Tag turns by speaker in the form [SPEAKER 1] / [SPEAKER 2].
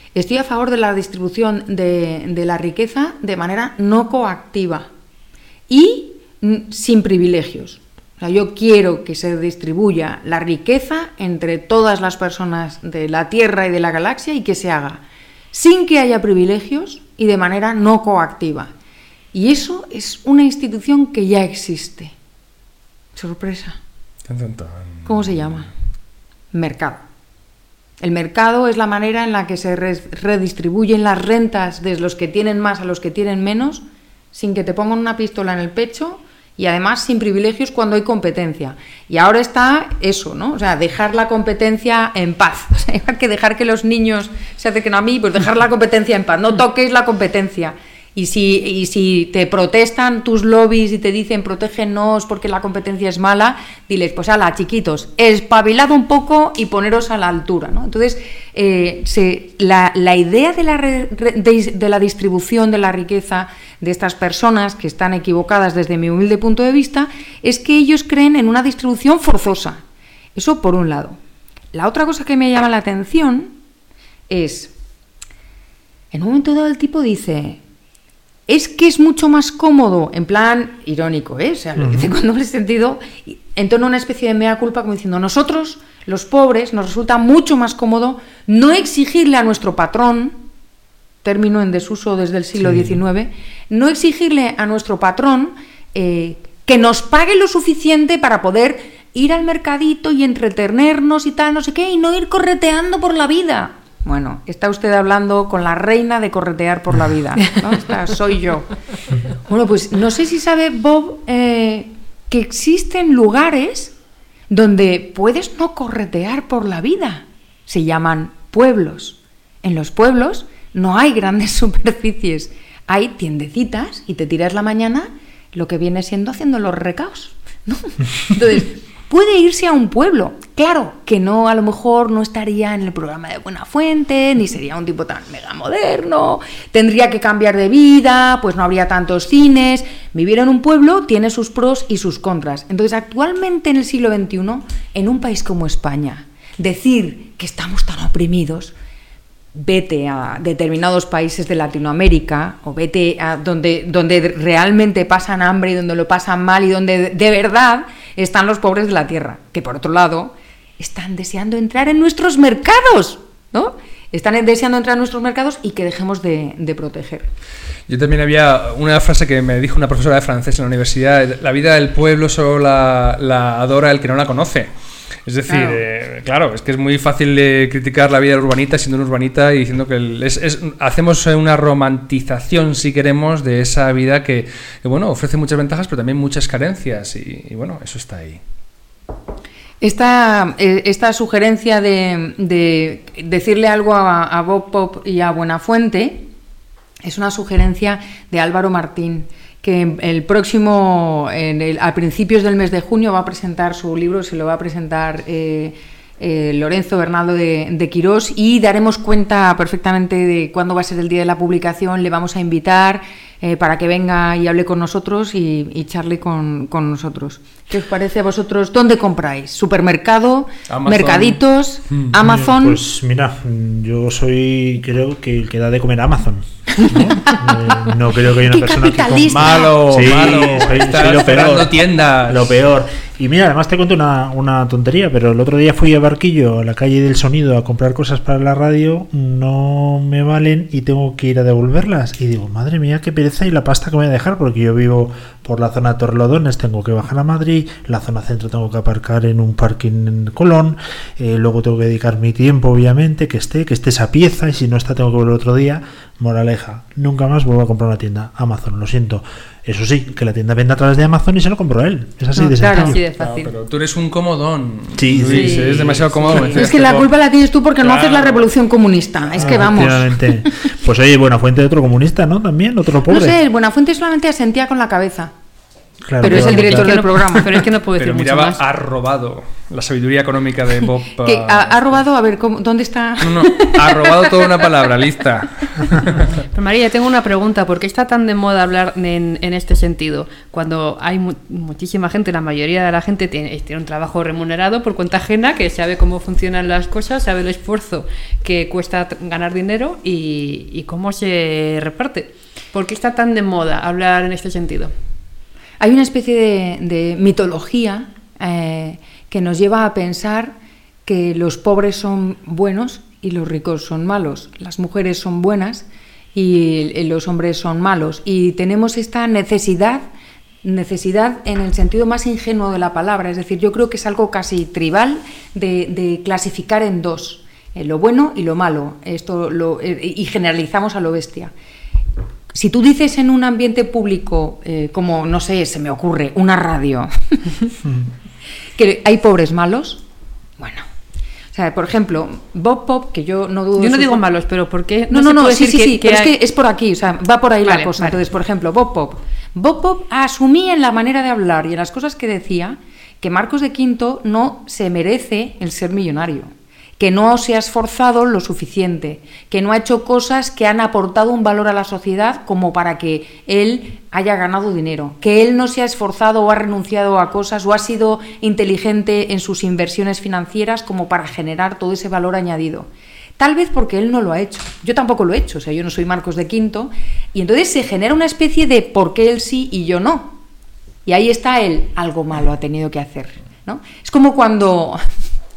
[SPEAKER 1] Estoy a favor de la distribución de, de la riqueza de manera no coactiva y sin privilegios. O sea, yo quiero que se distribuya la riqueza entre todas las personas de la Tierra y de la galaxia y que se haga sin que haya privilegios y de manera no coactiva. Y eso es una institución que ya existe. Sorpresa. ¿Cómo se llama? Mercado. El mercado es la manera en la que se redistribuyen las rentas de los que tienen más a los que tienen menos, sin que te pongan una pistola en el pecho y además sin privilegios cuando hay competencia. Y ahora está eso, ¿no? O sea, dejar la competencia en paz. O sea, hay que dejar que los niños se acerquen a mí, pues dejar la competencia en paz. No toquéis la competencia. Y si, y si te protestan tus lobbies y te dicen protégenos porque la competencia es mala, diles, pues ala, chiquitos, espabilad un poco y poneros a la altura. ¿no? Entonces, eh, la, la, idea de la, re, de la distribución de la riqueza de estas personas que están equivocadas desde mi humilde punto de vista es que ellos creen en una distribución forzosa. Eso por un lado. La otra cosa que me llama la atención es, en un momento dado el tipo dice, es que es mucho más cómodo, en plan irónico, ¿eh? O sea, lo dice con doble sentido, en torno a una especie de mea culpa, como diciendo, nosotros, los pobres, nos resulta mucho más cómodo no exigirle a nuestro patrón, término en desuso desde el siglo
[SPEAKER 2] Sí.
[SPEAKER 1] XIX, no exigirle a nuestro patrón eh, que nos pague lo suficiente para poder ir al mercadito y entretenernos y tal, no sé qué, y no ir correteando por la vida. Bueno, está usted hablando con la reina de corretear por la vida. ¿no? Esta soy yo. Bueno, pues no sé si sabe Bob eh, que existen lugares donde puedes no corretear por la vida. Se llaman pueblos. En los pueblos no hay grandes superficies, hay tiendecitas y te tiras la mañana lo que viene siendo haciendo los recaos. ¿no? Entonces, puede irse a un pueblo. Claro, que no, a lo mejor no estaría en el programa de Buena Fuente, ni sería un tipo tan mega moderno, tendría que cambiar de vida, pues no habría tantos cines. Vivir en un pueblo tiene sus pros y sus contras. Entonces, actualmente en el siglo XXI, en un país como España, decir que estamos tan oprimidos, vete a determinados países de Latinoamérica o vete a donde, donde realmente pasan hambre y donde lo pasan mal y donde de verdad están los pobres de la tierra, que por otro lado están deseando entrar en nuestros mercados, ¿no? Están deseando entrar en nuestros mercados y que dejemos de, de proteger.
[SPEAKER 3] Yo también había una frase que me dijo una profesora de francés en la universidad, la vida del pueblo solo la, la adora el que no la conoce. Es decir,
[SPEAKER 1] Claro.
[SPEAKER 3] eh, claro, es que es muy fácil de criticar la vida urbanita siendo un urbanita y diciendo que el- es- es- hacemos una romantización, si queremos, de esa vida que, que, bueno, ofrece muchas ventajas, pero también muchas carencias. Y, y, bueno, eso está ahí.
[SPEAKER 1] Esta, eh, esta sugerencia de, de decirle algo a, Bob Pop y a Buenafuente es una sugerencia de Álvaro Martín, que el próximo, a principios del mes de junio, va a presentar su libro, se lo va a presentar eh, eh, Lorenzo Bernardo de, de Quirós y daremos cuenta perfectamente de cuándo va a ser el día de la publicación. Le vamos a invitar eh, para que venga y hable con nosotros y, y charle con, con nosotros. ¿Qué os parece a vosotros? ¿Dónde compráis? ¿Supermercado?
[SPEAKER 3] Amazon.
[SPEAKER 1] ¿Mercaditos? ¿Amazon?
[SPEAKER 2] Pues mira, yo soy, creo que el que da de comer a Amazon. No, Eh, no creo que haya una
[SPEAKER 1] ¡Qué
[SPEAKER 2] persona que
[SPEAKER 1] capitalista!
[SPEAKER 3] Malo,
[SPEAKER 2] Sí,
[SPEAKER 3] malo.
[SPEAKER 2] soy- soy lo
[SPEAKER 3] cerrando
[SPEAKER 2] peor.
[SPEAKER 3] tiendas.
[SPEAKER 2] Lo peor. Y mira, además te cuento una, una tontería, pero el otro día fui a Barquillo, a la calle del sonido, a comprar cosas para la radio, no me valen y tengo que ir a devolverlas. Y digo, madre mía, qué pereza y la pasta que me voy a dejar, porque yo vivo por la zona de tengo que bajar a Madrid, la zona centro tengo que aparcar en un parking en Colón, eh, luego tengo que dedicar mi tiempo, obviamente, que esté, que esté esa pieza, y si no está, tengo que volver otro día. Moraleja, nunca más vuelvo a comprar una tienda. Amazon, lo siento. Eso sí, que la tienda venda a través de Amazon y se lo compro a él. Es así
[SPEAKER 1] No,
[SPEAKER 2] de
[SPEAKER 1] claro,
[SPEAKER 2] sencillo.
[SPEAKER 4] Así de fácil.
[SPEAKER 3] pero tú eres un comodón.
[SPEAKER 2] Sí,
[SPEAKER 3] Luis,
[SPEAKER 2] sí.
[SPEAKER 3] eres demasiado cómodo.
[SPEAKER 1] Es que la culpa la tienes tú porque no haces la revolución comunista. Es que vamos.
[SPEAKER 2] Pues oye, buena fuente de otro comunista, ¿no? También, otro pobre.
[SPEAKER 1] No sé, el Buenafuente solamente asentía con la cabeza.
[SPEAKER 2] Claro,
[SPEAKER 1] pero es el director del programa.
[SPEAKER 4] Pero es que no puedo decir
[SPEAKER 3] Pero
[SPEAKER 4] mucho
[SPEAKER 3] miraba,
[SPEAKER 4] más.
[SPEAKER 3] ha robado la sabiduría económica de Bob.
[SPEAKER 1] Que ha, ha robado, a ver, ¿cómo- ¿dónde está?
[SPEAKER 3] No, no, ha robado toda una palabra, lista.
[SPEAKER 4] Pero María, tengo una pregunta. ¿Por qué está tan de moda hablar en, en este sentido? Cuando hay mu- muchísima gente, la mayoría de la gente tiene, tiene un trabajo remunerado por cuenta ajena, que sabe cómo funcionan las cosas, sabe el esfuerzo que cuesta ganar dinero y, y cómo se reparte. ¿Por qué está tan de moda hablar en este sentido?
[SPEAKER 1] Hay una especie de, mitología eh, que nos lleva a pensar que los pobres son buenos y los ricos son malos, las mujeres son buenas y los hombres son malos. Y tenemos esta necesidad, necesidad en el sentido más ingenuo de la palabra, es decir, yo creo que es algo casi tribal de, de clasificar en dos, eh, lo bueno y lo malo, esto lo, eh, y generalizamos a lo bestia. Si tú dices en un ambiente público, eh, como, no sé, se me ocurre, una radio, que hay pobres malos, bueno. O sea, por ejemplo, Bob Pop, que yo no dudo...
[SPEAKER 4] Yo no digo malos, pero ¿por qué?
[SPEAKER 1] No, no, no, sí, sí,
[SPEAKER 4] que-
[SPEAKER 1] sí,
[SPEAKER 4] que
[SPEAKER 1] pero
[SPEAKER 4] hay-
[SPEAKER 1] es que es por aquí, o sea, va por ahí
[SPEAKER 4] Vale,
[SPEAKER 1] la cosa.
[SPEAKER 4] vale.
[SPEAKER 1] Entonces, por ejemplo, Bob Pop. Bob Pop asumía en la manera de hablar y en las cosas que decía que Marcos de Quinto no se merece el ser millonario, que no se ha esforzado lo suficiente, que no ha hecho cosas que han aportado un valor a la sociedad como para que él haya ganado dinero, que él no se ha esforzado o ha renunciado a cosas o ha sido inteligente en sus inversiones financieras como para generar todo ese valor añadido. Tal vez porque él no lo ha hecho. Yo tampoco lo he hecho, o sea, yo no soy Marcos de Quinto. Y entonces se genera una especie de por qué él sí y yo no. Y ahí está él, algo malo ha tenido que hacer. ¿no? Es como cuando,